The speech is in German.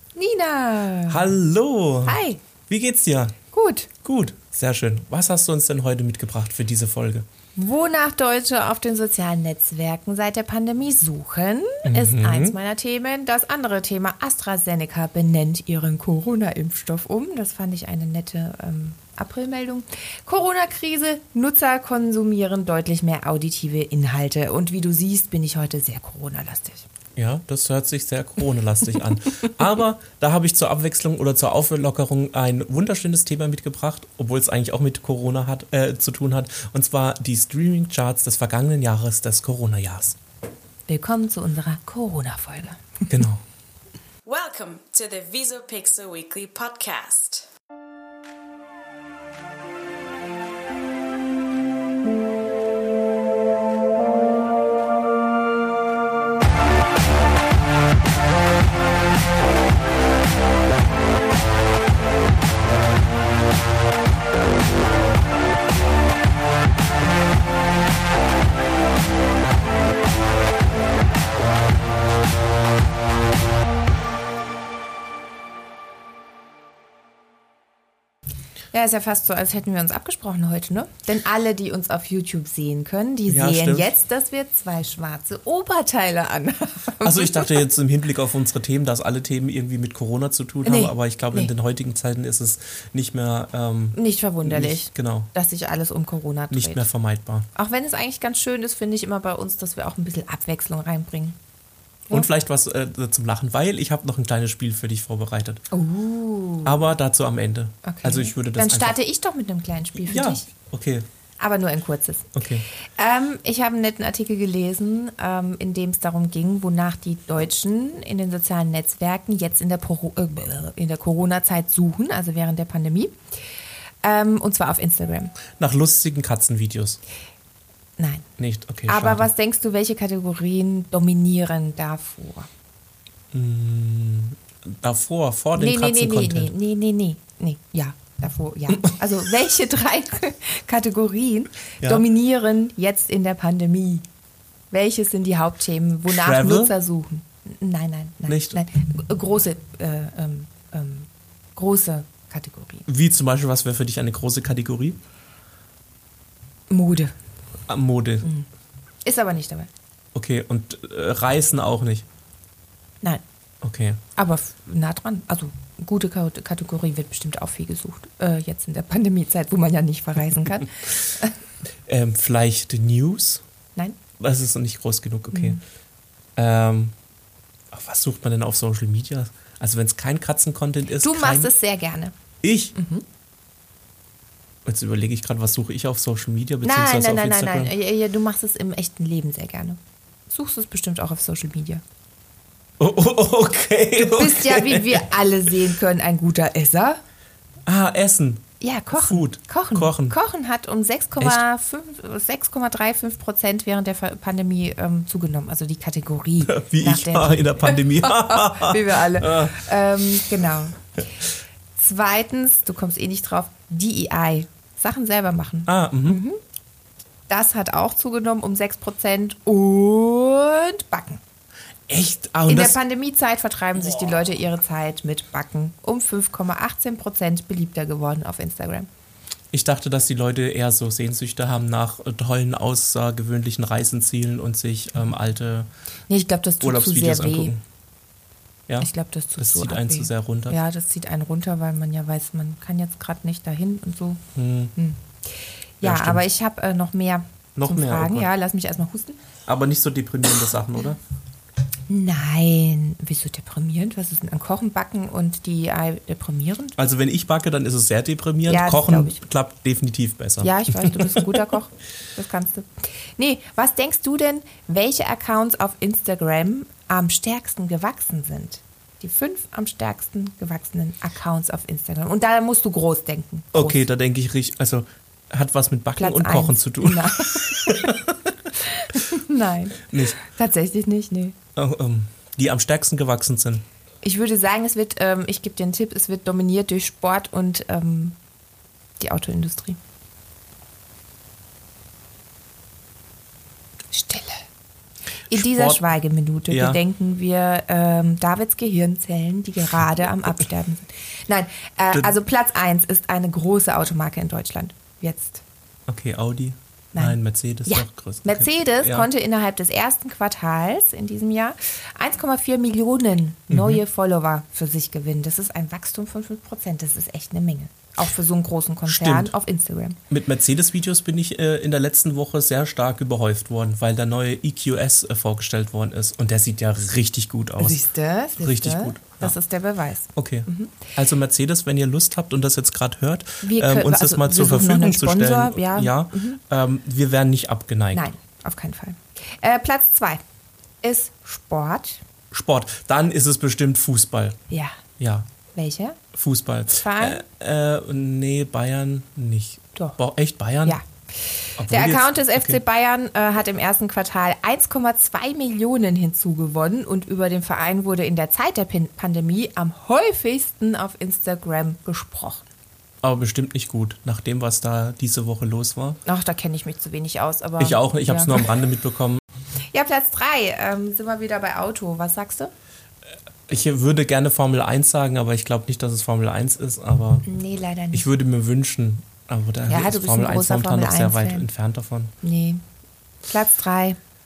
Nina! Hallo. Hi! Wie geht's dir? Gut. Gut, sehr schön. Was hast du uns denn heute mitgebracht für diese Folge? Wonach Deutsche auf den sozialen Netzwerken seit der Pandemie suchen, ist eins meiner Themen. Das andere Thema AstraZeneca benennt ihren Corona-Impfstoff um. Das fand ich eine nette ähm, Aprilmeldung. Corona-Krise, Nutzer konsumieren deutlich mehr auditive Inhalte. Und wie du siehst, bin ich heute sehr Corona-lastig. Ja, das hört sich sehr kronelastig an. Aber da habe ich zur Abwechslung oder zur Auflockerung ein wunderschönes Thema mitgebracht, obwohl es eigentlich auch mit Corona hat, äh, zu tun hat. Und zwar die Streaming-Charts des vergangenen Jahres, des Corona-Jahres. Willkommen zu unserer Corona-Folge. Genau. Welcome to the Visopixel Weekly Podcast. Ja, ist ja fast so, als hätten wir uns abgesprochen heute, ne? Denn alle, die uns auf YouTube sehen können, die Ja, sehen stimmt. jetzt, dass wir zwei schwarze Oberteile anhaben. Also ich dachte jetzt im Hinblick auf unsere Themen, dass alle Themen irgendwie mit Corona zu tun haben, Nee, aber ich glaube, in nee. den heutigen Zeiten ist es nicht mehr, ähm, Nicht verwunderlich, Nicht, genau. dass sich alles um Corona dreht. nicht mehr vermeidbar. Auch wenn es eigentlich ganz schön ist, finde ich immer bei uns, dass wir auch ein bisschen Abwechslung reinbringen. Und vielleicht was äh, zum Lachen, weil ich habe noch ein kleines Spiel für dich vorbereitet. Aber dazu am Ende. Oh. Okay. Also ich würde das Dann starte ich doch mit einem kleinen Spiel für einfach, Ja, dich. okay, Aber nur ein kurzes. okay. Ähm, ich habe einen netten Artikel gelesen, ähm, in dem es darum ging, wonach die Deutschen in den sozialen Netzwerken jetzt in der, Pro- äh, in der Corona-Zeit suchen, also während der Pandemie. Ähm, und zwar auf Instagram. Nach lustigen Katzenvideos. Nein. Nicht, okay. Aber schade. was denkst du, welche Kategorien dominieren davor? Davor, vor dem Nee, nee, nee, nee, Katzen-Content. nee, nee, nee, nee, nee. Ja, davor, ja. Also welche drei Kategorien Ja. dominieren jetzt in der Pandemie? Welches sind die Hauptthemen, wonach Travel? Nutzer suchen? N- Nein, nein, nein. Nicht? Nein. G- Große, äh, ähm, ähm, große Kategorien. Wie zum Beispiel, was wäre für dich eine große Kategorie? Mode. Ah, Mode. Mhm. Ist aber nicht dabei. Okay, und äh, Reisen auch nicht. Nein. Okay. Aber f- nah dran. Also gute Ka- Kategorie wird bestimmt auch viel gesucht. Äh, jetzt in der Pandemiezeit, wo man ja nicht verreisen kann. Ähm, vielleicht News? nein. Das ist noch nicht groß genug, okay. Mhm. Ähm, auf was sucht man denn auf Social Media? Also wenn es kein Katzen-Content ist. Du kein, machst es Mhm. sehr gerne. Ich? Jetzt überlege ich gerade, was suche ich auf Social Media Nein, beziehungsweise nein, nein, auf nein, Instagram? nein. Ja, ja, Du machst es im echten Leben sehr gerne. Suchst es bestimmt auch auf Social Media. Oh, oh, oh, okay. Du Bist ja, wie wir alle sehen können, ein guter Esser. Ah, Essen. Ja, kochen. Food. Kochen. Kochen. hat um 6,5 6,35 Prozent während der Ver- Pandemie ähm, zugenommen. Also die Kategorie. Wie nach ich war in der Pandemie. wie wir alle. ähm, genau. Zweitens, du kommst eh nicht drauf, DEI. Sachen selber machen. ah, mhm. Das hat auch zugenommen um 6 Prozent. Und Backen. Echt? Ah, und In der das, Pandemiezeit vertreiben sich die Leute ihre Zeit mit Backen. Um 5,18 Prozent beliebter geworden auf Instagram. ich dachte, dass die Leute eher so Sehnsüchte haben nach äh, tollen, außergewöhnlichen Reisenzielen und sich ähm, alte Nee, ich glaube, das tut zu sehr Urlaubsvideos weh. angucken. Ja? Ich glaube, das tut Das zu zieht arg einen weh. zu sehr runter. Ja, das zieht einen runter, weil man ja weiß, man kann jetzt gerade nicht dahin und so. Hm. Ja, Ja, stimmt. aber ich habe äh, noch mehr Noch zum mehr, oh Fragen. Gott. ja, lass mich erstmal husten. Aber nicht so deprimierende Sachen, oder? Nein, wieso deprimierend? Was ist denn an Kochen, Backen und DEI deprimierend? Also wenn ich backe, dann ist es sehr deprimierend. Ja, das glaub Kochen ich. klappt definitiv besser. Ja, ich weiß, du bist ein guter Koch. Das kannst du. Nee, was denkst du denn, welche Accounts auf Instagram am stärksten gewachsen sind? Die fünf am stärksten gewachsenen Accounts auf Instagram. Und da musst du groß denken. Groß. Okay, da denke ich richtig, also hat was mit Backen Platz und Kochen eins. zu tun. Nein. Nein. Nicht. Tatsächlich nicht, nee. Oh, ähm, die am stärksten gewachsen sind. Ich würde sagen, es wird, ähm, ich gebe dir einen Tipp, es wird dominiert durch Sport und ähm, die Autoindustrie. Stille. In dieser Sport- Schweigeminute Ja. gedenken wir ähm, Davids Gehirnzellen, die gerade am Absterben sind. Nein, äh, Dün- also Platz 1 ist eine große Automarke in Deutschland. Jetzt. Okay, Audi. Nein. Nein, Mercedes Ja, doch größtenteils. Mercedes Ja. konnte innerhalb des ersten Quartals in diesem Jahr 1,4 Millionen Mhm. neue Follower für sich gewinnen. Das ist ein Wachstum von 5 Prozent. Das ist echt eine Menge. Auch für so einen großen Konzern Stimmt. auf Instagram. Mit Mercedes-Videos bin ich äh, in der letzten Woche sehr stark überhäuft worden, weil der neue EQS äh, vorgestellt worden ist und der sieht ja richtig gut aus. Siehst du? Siehst Richtig du? gut. Das Ja. ist der Beweis. Okay. Also Mercedes, wenn ihr Lust habt und das jetzt gerade hört, Wir ähm, können- uns das also mal wir zur suchen noch Verfügung einen zu Sponsor, stellen. ja. Mhm. ähm, wir wären nicht abgeneigt. Nein, auf keinen Fall. Äh, Platz 2 ist Sport. Sport. Dann ist es bestimmt Fußball. Ja. Ja, Welcher? Fußball. Verein? Äh, äh, nee, Bayern nicht. Doch. Boah, echt Bayern? Ja. Obwohl Der jetzt- Account des FC okay. Bayern äh, hat im ersten Quartal 1,2 Millionen hinzugewonnen und über den Verein wurde in der Zeit der Pin Pandemie am häufigsten auf Instagram gesprochen. Aber bestimmt nicht gut, nach dem, was da diese Woche los war. Ach, da kenne ich mich zu wenig aus, aber. Ich auch, ich habe es ja. nur am Rande mitbekommen. Ja, Platz 3. Ähm, sind wir wieder bei Auto. Was sagst du? Ich würde gerne Formel 1 sagen, aber ich glaube nicht, dass es Formel 1 ist, aber Nee, leider ich würde mir wünschen, aber da Mhm. Ja, du ist bist Formel ein 1 großer momentan noch sehr Formel weit 1 -Fan. entfernt davon. nee. Platz 3